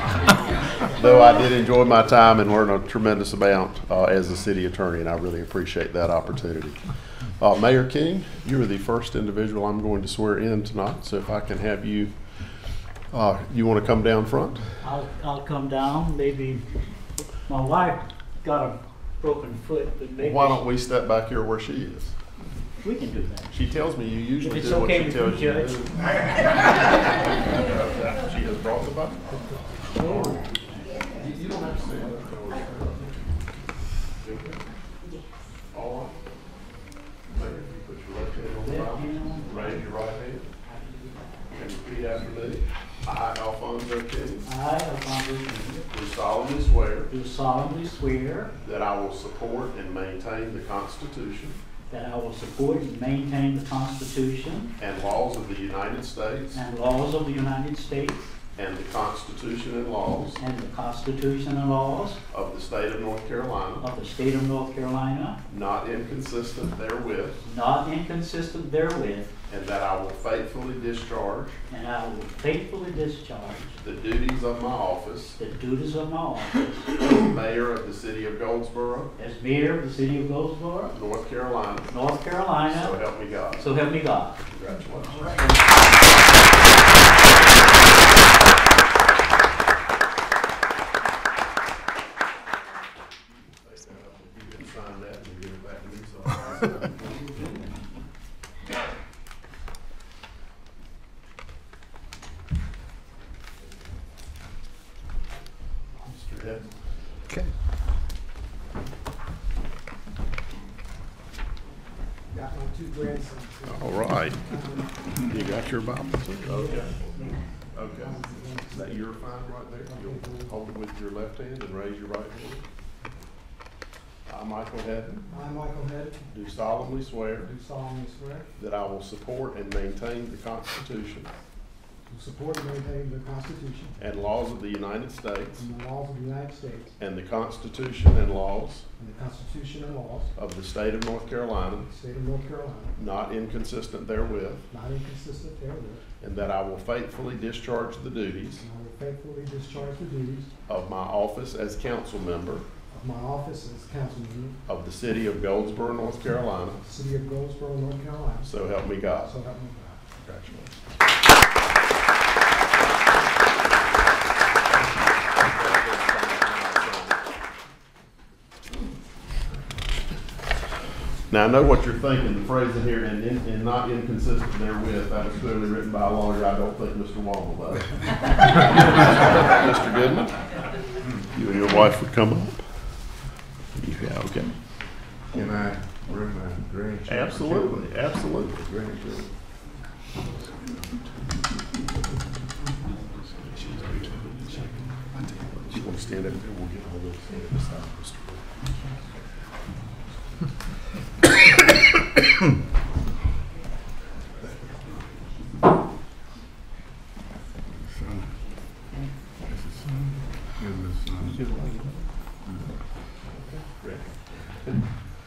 Though I did enjoy my time and learn a tremendous amount uh, as a city attorney, and I really appreciate that opportunity. Uh, Mayor King, you are the first individual I'm going to swear in tonight, so if I can have you, uh, you want to come down front? I'll, I'll come down, maybe, my wife got a broken foot, but maybe Why don't we step back here where she is? we can do that. She tells me you usually it's do what okay she with tells you, you to Judge. do. She has brought the Bible. You- you don't have to say that. All right. Mayor, if you put your left hand on the Bible, raise your right hand, and repeat after me. I, Alfonso King, I, Alfonso King, do solemnly swear do solemnly swear that I will support and maintain the Constitution that I will support and maintain the Constitution and laws of the United States and laws of the United States and the Constitution and laws and the Constitution and laws of the state of North Carolina, of the state of North Carolina, not inconsistent therewith, not inconsistent therewith, and that I will faithfully discharge and I will faithfully discharge the duties of my office the duties of my office as mayor of the city of Goldsboro, as mayor of the city of Goldsboro, North Carolina. North So Carolina, help me God. so help me God. Congratulations. Sign that and give it back to me, so I'll sign it. Mr. Head. Okay. Got my two grandsons. All right. You got your Bible? Okay. Okay. Is that your find right there? You'll hold it with your left hand and raise your right hand. I, Michael Hadden, I, Michael Head, do solemnly swear do solemnly swear that I will support and maintain the Constitution to support and maintain the Constitution and laws of the United States and the laws of the United States and the Constitution and laws and the Constitution and laws of the state of North Carolina, of the state of North Carolina, not inconsistent therewith, not inconsistent therewith, and that I will faithfully discharge the duties and I will faithfully discharge the duties of my office as council member of my office as council member of the city of Goldsboro, North Carolina, of the city of Goldsboro, North Carolina, so So help me God. help me God. Congratulations. Now, I know what you're thinking, the phrase in here, and, in- and not inconsistent therewith, that was clearly written by a lawyer, I don't think Mr. Wong will let it. Mr. Goodman? You and your wife would come up? Yeah, okay. Can I bring my grandchildren? Absolutely, absolutely. Grandchildren. You want to stand up there, we'll get all those, stand up beside Mr. Wong. Son. That's his son. Here's his son.